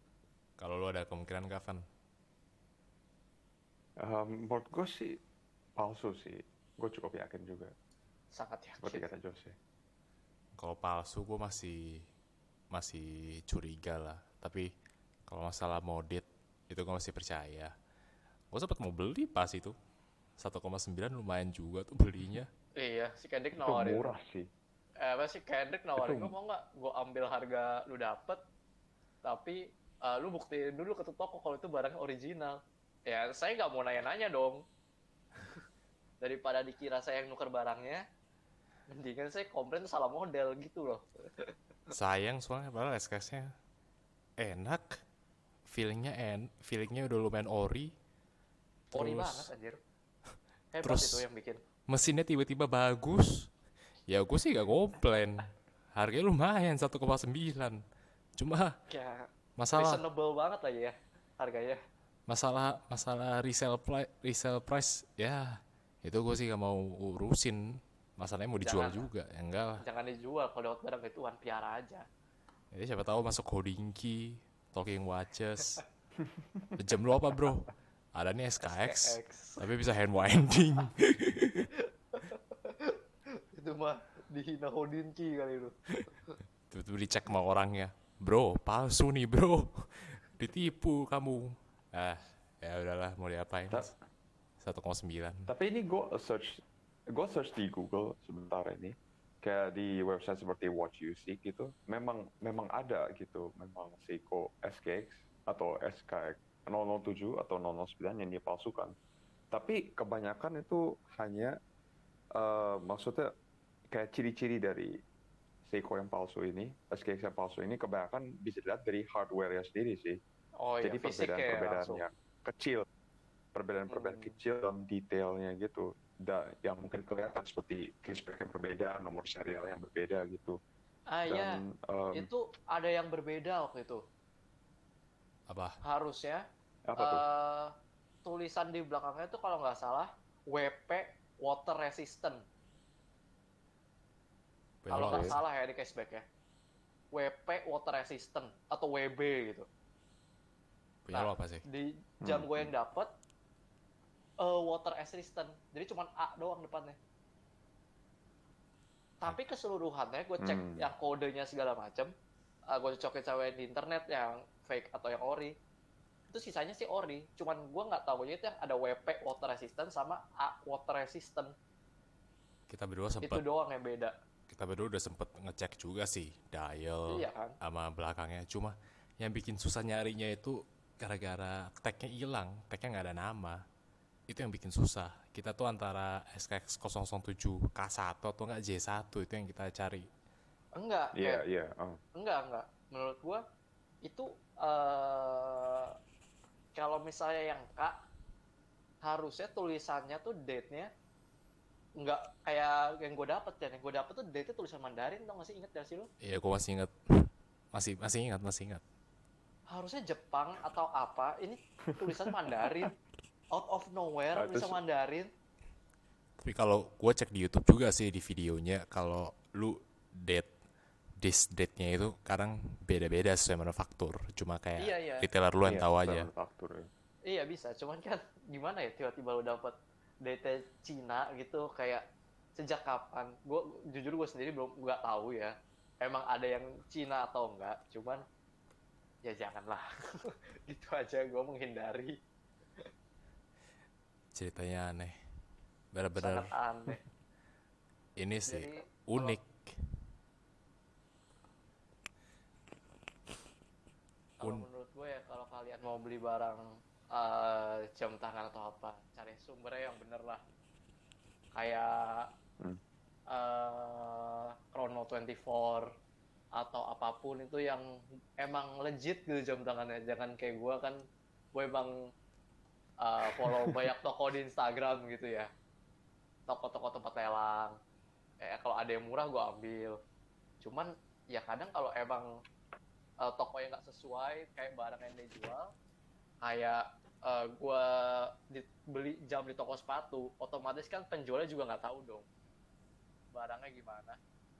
Kalau lu ada kemungkinan kapan Ehm, menurut gue sih palsu sih. Gue cukup yakin juga. Sangat seperti yakin kata Jose. Kalau palsu gue masih masih curiga lah. Tapi kalau masalah modit itu gue masih percaya. Gue sempat mau beli pas itu. 1,9 lumayan juga tuh belinya. Iya, si Kendrick Itu nawarin. murah sih. Eh, apa sih Kendrick nawarin gue mau nggak gue ambil harga lu dapet, tapi eh, lu buktiin dulu ke toko kalau itu barangnya original. Ya saya nggak mau nanya-nanya dong. Daripada dikira saya yang nuker barangnya, mendingan saya komplain salah model gitu loh. Sayang soalnya padahal SKS-nya enak. Feelingnya en, feelingnya udah lumayan ori. Ori Terus- banget anjir. Hebat Terus- itu yang bikin. Mesinnya tiba-tiba bagus. Ya gue sih gak komplain. Harganya lumayan 1,9. Cuma Ya, masalah reasonable banget lagi ya harganya. masalah masalah resale price resale price ya itu gue sih gak mau urusin masalahnya mau dijual Jangan. juga ya enggak lah Jangan dijual kalau dapat barang gituan, piara aja. jadi siapa tahu masuk Hodinky Talking Watches jam lu apa bro ada nih SKX SKX. tapi bisa hand winding Itu mah dihina Hodinki kali itu. tiba-tiba dicek sama orangnya bro palsu nih bro. Ditipu kamu. Ah ya udahlah mau diapain? Ta- 1,9 Tapi ini gue search, gue search di Google sebentar ini, kayak di website seperti Watch You Seek gitu, memang memang ada gitu, memang Seiko SKX atau SKX 007 atau 009 yang dipalsukan. Tapi kebanyakan itu hanya, eh, maksudnya kayak ciri-ciri dari Seiko yang palsu ini, SKX yang palsu ini kebanyakan bisa dilihat dari hardware-nya sendiri sih. Oh iya, Jadi fisik ya perbedaan-perbedaan langsung. yang kecil, perbedaan-perbedaan Hmm. kecil dalam detailnya gitu, da, yang mungkin kelihatan seperti cashback yang berbeda, nomor serial yang berbeda gitu. Ah iya, em, itu ada yang berbeda waktu itu. apa Harusnya apa tuh? eh, tulisan di belakangnya itu kalau nggak salah WP water resistant. Kalau nggak salah ya di cashback ya. WP water resistant atau WB gitu. punya lo apa sih Di jam Hmm. gue yang dapet eh, water resistant. Jadi cuma A doang depannya. Tapi keseluruhannya gue cek Hmm. yang kodenya segala macam, gue cocokin sama di internet yang fake atau yang ori. Itu sisanya sih ori, cuman gue nggak tahu itu yang ada WP water resistant sama A water resistant. kita berdua Itu sempet doang yang beda. Kita berdua udah sempet ngecek juga sih dial Iya kan? sama belakangnya cuma yang bikin susah nyarinya itu gara-gara tagnya hilang tagnya nggak ada nama itu yang bikin susah kita tuh antara SKX 007 K1 atau enggak J1 itu yang kita cari Enggak, Iya, kayak- iya. oh. enggak, enggak. Menurut gua itu eh kalau misalnya yang K harusnya tulisannya tuh date-nya enggak kayak yang gue dapet ya. Yang gue dapet tuh date-nya tulisan Mandarin tau gak sih inget gak sih lu? iya gua masih ingat masih masih ingat masih ingat Harusnya Jepang atau apa, ini tulisan Mandarin. Out of nowhere Ah, tulisan Mandarin. tapi kalau gua cek di YouTube juga sih di videonya kalau lu date this date-nya itu kadang beda-beda sesuai manufaktur cuma kayak Iya, iya. retailer lu yang Iya, tahu aja manufaktur ya. Iya bisa, cuman kan gimana ya tiba-tiba lu dapet DT Cina gitu kayak sejak kapan? Gue jujur gue sendiri belum nggak tahu ya. Emang ada yang Cina atau enggak? Cuman ya janganlah. gitu aja gue menghindari. ceritanya aneh benar-benar aneh. ini sih Jadi unik kalau Un- menurut gue ya kalau kalian mau beli barang eh, jam tangan atau apa, cari sumbernya yang bener lah. Kayak Hmm. eh, Chrono 24 atau apa pun itu yang emang legit gitu jam tangannya. Jangan kayak gue kan, gue emang eh, follow banyak toko di Instagram gitu ya. Toko-toko tempat lelang. Eh, kalau ada yang murah gue ambil. Cuman ya kadang kalau emang uh, toko yang nggak sesuai kayak barang yang dia jual kayak uh, gua di- beli jam di toko sepatu otomatis kan penjualnya juga nggak tahu dong barangnya gimana